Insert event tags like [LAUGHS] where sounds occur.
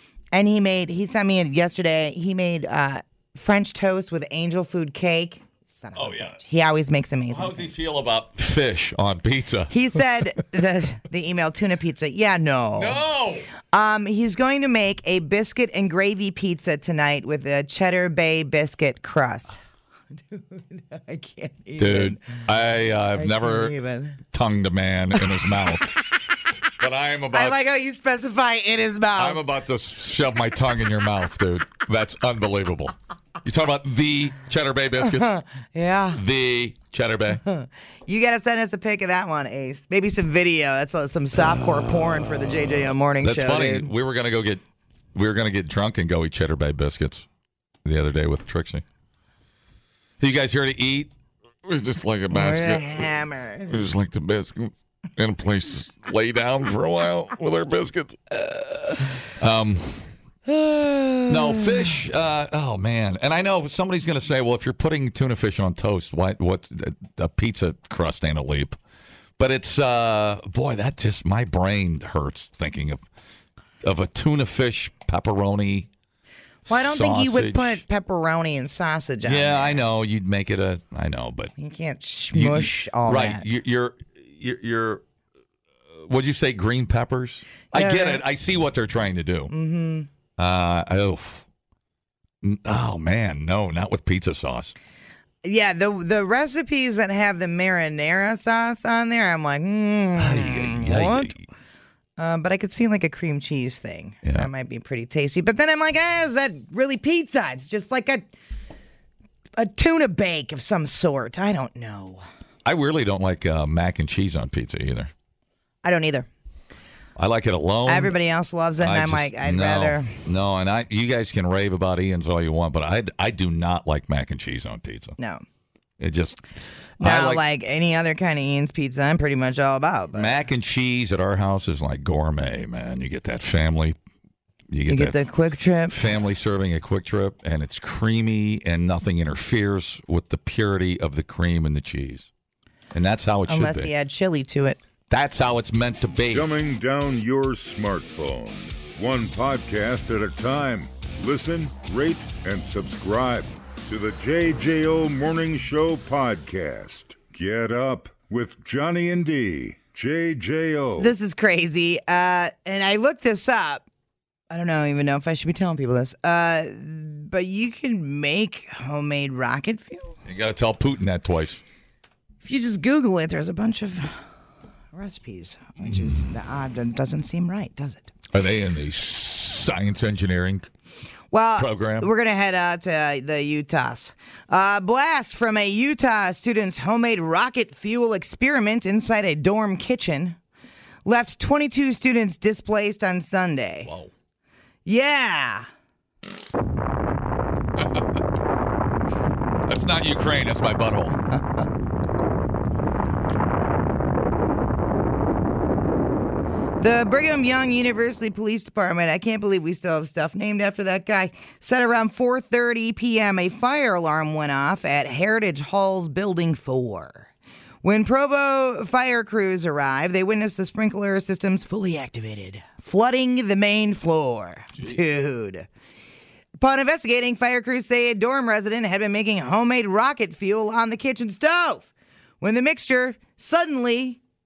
and he made he sent me it yesterday. He made uh, French toast with angel food cake. Son of Oh yeah. He always makes amazing. How does he feel about fish on pizza? He said [LAUGHS] the the email tuna pizza. Yeah, no. No. Um, he's going to make a biscuit and gravy pizza tonight with a cheddar bay biscuit crust. Dude, [LAUGHS] I can't Dude, I uh, I've I can't never even. tongued a man in his [LAUGHS] mouth, but I am about I like how you specify in his mouth. I'm about to shove my tongue in your mouth, dude. That's unbelievable. You talking about the Cheddar Bay biscuits? yeah. the Cheddar Bay. You got to send us a pic of that one, Ace. Maybe some video. That's uh, some softcore porn for the JJO morning That's show. funny. dude. We were gonna go get we were gonna get drunk and go eat Cheddar Bay biscuits the other day with Trixie. You guys here to eat? It was just like a We're basket. hammered. It was like the biscuits and a place to lay down for a while with our biscuits. Um, no fish. Uh, oh man! And I know somebody's going to say, "Well, if you're putting tuna fish on toast, why? What? A pizza crust ain't a leap." But it's uh, boy, that just my brain hurts thinking of of a tuna fish pepperoni. Well, I don't think you would put sausage. pepperoni and sausage on. Yeah, I know you'd make it a. I know, but You can't smush you- all right, that. You, you're you're you're would you say green peppers? Yeah, I get right. it. I see what they're trying to do. Mm-hmm. Uh, oof. N- Oh man, no, not with pizza sauce. Yeah, the the recipes that have the marinara sauce on there, I'm like, mm, what? Uh, but I could see like a cream cheese thing. That might be pretty tasty. But then I'm like, ah, is that really pizza? It's just like a a tuna bake of some sort. I don't know. I really don't like uh, mac and cheese on pizza either. I don't either. I like it alone. Everybody else loves it, and Um, I I'm just- like, I'd no, rather. No, and I you guys can rave about Ian's all you want, but I I do not like mac and cheese on pizza. No. It just I Now, like, like, any other kind of Ian's pizza, I'm pretty much all about. But mac and cheese at our house is like gourmet, man. You get that family you get, you get the that quick trip. family serving a quick trip and it's creamy and nothing interferes with the purity of the cream and the cheese. And that's how it Unless should be. you add chili to it. That's how it's meant to be. Dumbing down your smartphone. One podcast at a time. Listen, rate, and subscribe to the JJO Morning Show podcast. Get up with Johnny and D. JJO. This is crazy. Uh, and I looked this up. I don't know even know if I should be telling people this. Uh, but you can make homemade rocket fuel. You got to tell Putin that twice. If you just Google it, there's a bunch of recipes, which is odd. It doesn't seem right, does it? Are they in the science engineering Well, program? we're going to head out to uh, the Utahs. Uh, blast from a Utah student's homemade rocket fuel experiment inside a dorm kitchen left 22 students displaced on Sunday. Whoa. Yeah. That's not Ukraine. That's my butthole. The Brigham Young University Police Department, I can't believe we still have stuff named after that guy, said around 4:30 p.m. a fire alarm went off at Heritage Halls Building 4. When Provo fire crews arrived, they witnessed the sprinkler systems fully activated, flooding the main floor. Dude. Upon investigating, fire crews say a dorm resident had been making homemade rocket fuel on the kitchen stove when the mixture suddenly